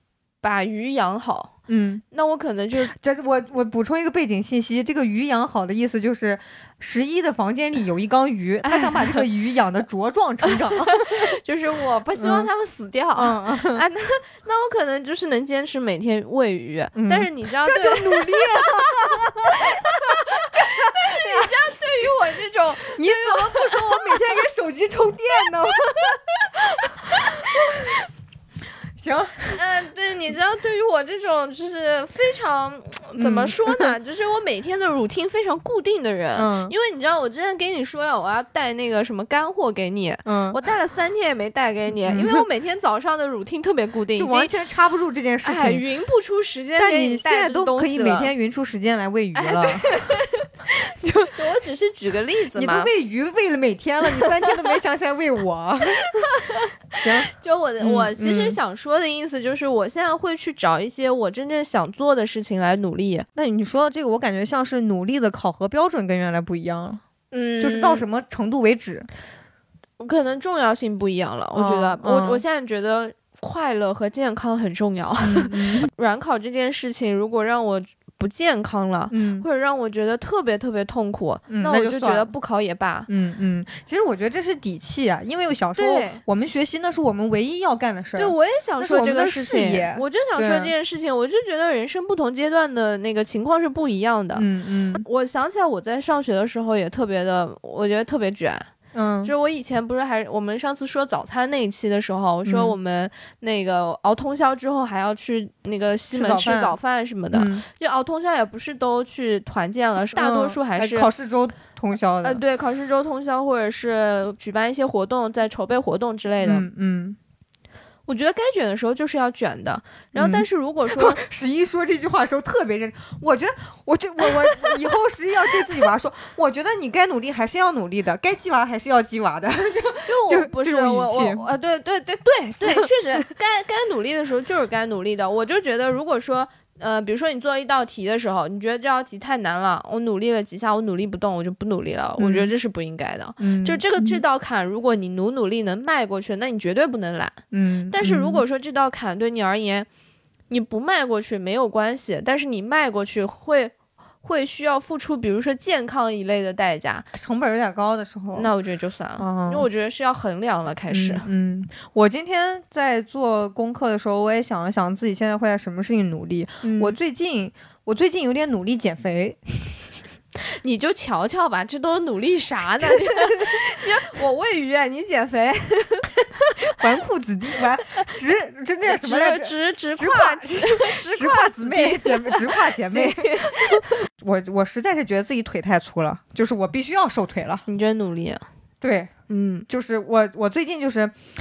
把鱼养好，嗯，那我可能就 这我我补充一个背景信息，这个鱼养好的意思就是，十一的房间里有一缸鱼，他想把这个鱼养的茁壮成 长。就是我不希望嗯它们死掉、 嗯，嗯啊，那那我可能就是能坚持每天喂鱼，嗯但是你知道，对这就努力啊了。于我这种你怎么不说我每天给手机充电呢？ 行，嗯，对，你知道，对于我这种就是非常怎么说呢，就是我每天的 routine 非常固定的人，嗯因为你知 道，我之前跟你说了，我要带那个什么干货给你。嗯，我带了三天也没带给你，因为我每天早上的 routine 特别固定，就已完经全插不住这件事哎情。匀不出时间但给你现带在这都东可西以了。哎每天匀出时间来喂鱼了， 就我只是举个例子你嘛都。喂鱼喂了每天了，你三天都没想起来喂我。行，就我的、嗯我其实嗯想说的意思就是，我现在会去找一些我真正想做的事情来努力。 那你说到这个，我感觉像是努力的考核标准跟原来不一样了，嗯，就是到什么程度为止。可能重要性不一样了。我觉得，嗯我嗯我现在觉得快乐和健康很重要。 嗯软考这件事情，如果让我不健康了， 嗯或者让我觉得特别特别痛苦，嗯那我那就就觉算得了不考也罢。 嗯嗯，其实我觉得这是底气啊，因为小时候对我们学习那是我们唯一要干的事儿。对，我也想那是说我这们个的事事情业，我就想说对啊这件事情，我就觉得人生不同阶段的那个情况是不一样的。嗯嗯我想起来，我在上学的时候也特别的，我觉得特别卷。嗯，就是我以前不是还我们上次说早餐那一期的时候，我说嗯我们那个熬通宵之后还要去那个西吃门早吃饭早饭什么的，嗯就熬通宵也不是都去团建了，是大多嗯数还是、考试周通宵的。呃对考试周通宵，或者是举办一些活动，在筹备活动之类的。嗯嗯，我觉得该卷的时候就是要卷的，然后嗯但是如果说、不，十一说这句话的时候特别认真，我觉得我这我我以后十一要对自己娃说，我觉得你该努力还是要努力的，该鸡娃还是要鸡娃的。 就我就不这是种我语气 我呃对对对对对，确实该该努力的时候就是该努力的。我就觉得，如果说呃，比如说你做一道题的时候，你觉得这道题太难了，我努力了几下，我努力不动，我就不努力了。我觉得嗯这是不应该的。嗯就这个这道坎，如果你努努力能迈过去，那你绝对不能懒。嗯，但是如果说这道坎对你而言，你不迈过去没有关系，但是你迈过去会会需要付出，比如说健康一类的代价，成本有点高的时候，那我觉得就算了，啊因为我觉得是要衡量了开始。哦嗯。嗯，我今天在做功课的时候，我也想了想自己现在会在什么事情努力。嗯我最近我最近有点努力减 肥，你就瞧瞧吧，这都努力 啥呢？你你我喂鱼，啊你减 肥，纨绔子弟纨直这那叫什么来着？直直直直跨跨直直直跨跨姊妹，姐妹直跨姐妹 行。 我我实在是觉得自己腿太粗了，就是我必须要瘦腿了。你真努力，啊对，嗯就是我我最近就是